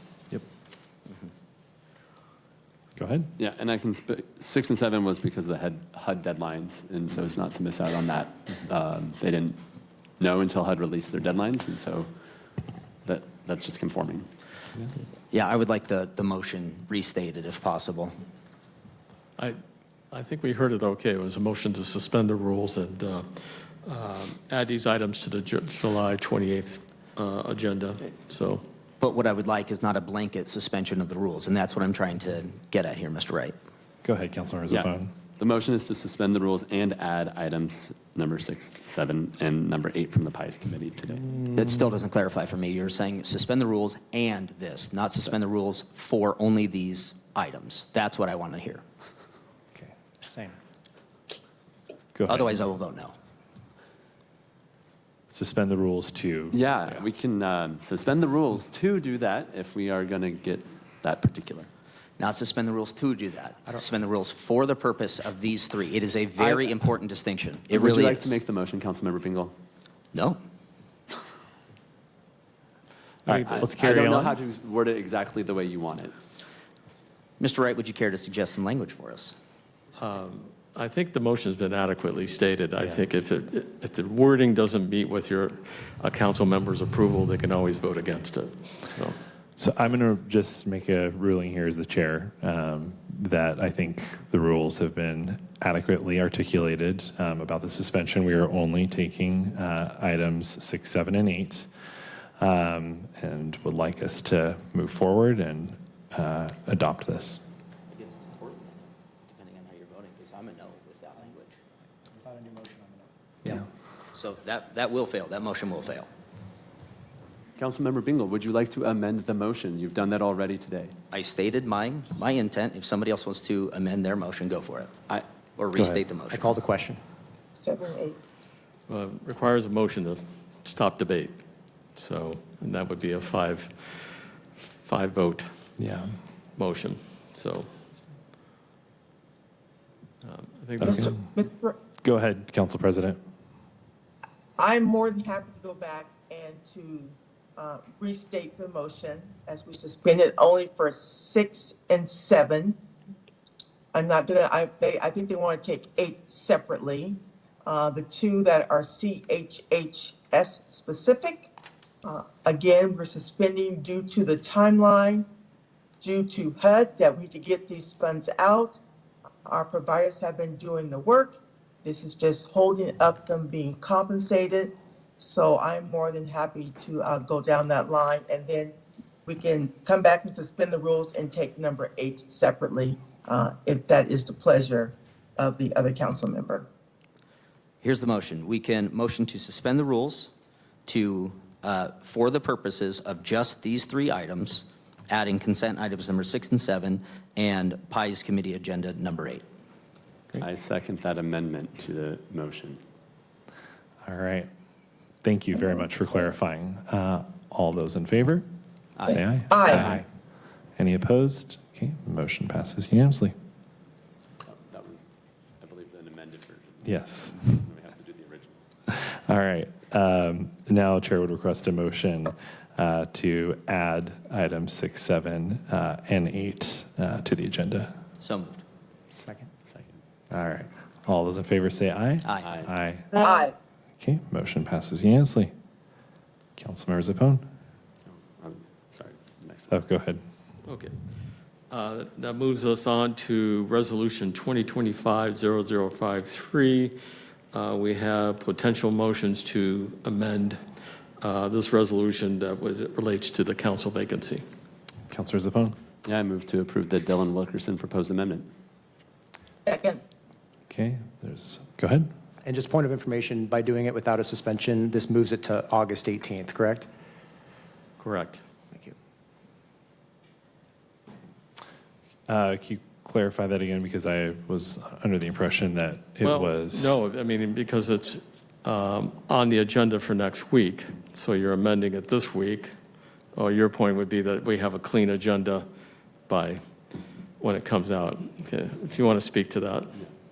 Yep. Mm-hmm. Go ahead. Yeah, and I can, sp- six and seven was because of the head- HUD deadlines, and so it's not to miss out on that. Mm-hmm. Um, They didn't know until HUD released their deadlines, and so that, that's just conforming. Yeah, I would like the, the motion restated if possible. I, I think we heard it okay. It was a motion to suspend the rules and uh, um, add these items to the Ju- July 28th uh, agenda. So, But what I would like is not a blanket suspension of the rules, and that's what I'm trying to get at here, Mr. Wright. Go ahead, Councilor Yeah. Zabon. The motion is to suspend the rules and add items number six, seven, and number eight from the PIES committee today. That still doesn't clarify for me. You're saying suspend the rules and this, not suspend the rules for only these items. That's what I want to hear. Okay, same. Go ahead. Otherwise, I will vote no. Suspend the rules to. Yeah, we can um, suspend the rules to do that if we are going to get that particular. Not suspend the rules to do that. Suspend the rules for the purpose of these three. It is a very important distinction. It Would really you like to is. make the motion, Councilmember Pingle? No. All right, let's I carry don't know on. how to word it exactly the way you want it. Mr. Wright, would you care to suggest some language for us? I think the motion's been adequately stated. I think if, it- if the wording doesn't meet with your uh, council members' approval, they can always vote against it. So, So I'm going to just make a ruling here as the chair um, that I think the rules have been adequately articulated um, about the suspension. We are only taking uh, items six, seven, and eight, um, and would like us to move forward and uh, adopt this. I guess it's important, depending on how you're voting, because I'm a no with that language. Yeah. So that, that will fail. That motion will fail. Councilmember Bingle, would you like to amend the motion? You've done that already today. I stated my, my intent. If somebody else wants to amend their motion, go for it. I, Or ahead. restate the motion. I call the question. Seven, eight. uh, requires a motion to stop debate. So, and that would be a five, five vote Yeah. motion. So. um, I think that's Okay. Mr. Fr- Go ahead, Council President. I'm more than happy to go back and to uh, restate the motion as we suspend it only for six and seven. I'm not gonna, I, they, I think they want to take eight separately. Uh, The two that are CHHS specific, uh, again, we're suspending due to the timeline, due to HUD, that we need to get these funds out. Our providers have been doing the work. This is just holding up them being compensated. So I'm more than happy to uh, go down that line and then we can come back and suspend the rules and take number eight separately uh, if that is the pleasure of the other council member. Here's the motion. We can motion to suspend the rules to, uh, for the purposes of just these three items, adding consent items number six and seven, and PIE's committee agenda number eight. I second that amendment to the motion. All right. Thank you very much for clarifying. Uh, All those in favor? Say aye. Aye. Any opposed? Okay, motion passes unanimously. That was, I believe, an amended version. Yes. We have to do the original. All right. Um, Now, Chair would request a motion uh, to add items six, seven, uh, and eight uh, to the agenda. So moved. Second. Second. All right. All those in favor say aye. Aye. Aye. Aye. Okay, motion passes unanimously. Councilmember Zepon? Um, Sorry, next one. Oh, go ahead. Okay. Uh, That moves us on to Resolution 2025-0053. Uh, We have potential motions to amend uh, this resolution that was- relates to the council vacancy. Councilor Zepon? Yeah, I move to approve the Dylan Wilkerson proposed amendment. Second. Okay, there's, go ahead. And just point of information, by doing it without a suspension, this moves it to August 18th, correct? Correct. Thank you. Uh, Can you clarify that again? Because I was under the impression that it Well, was. No, I mean, because it's um, on the agenda for next week, so you're amending it this week. Or your point would be that we have a clean agenda by when it comes out. Okay, If you want to speak to that.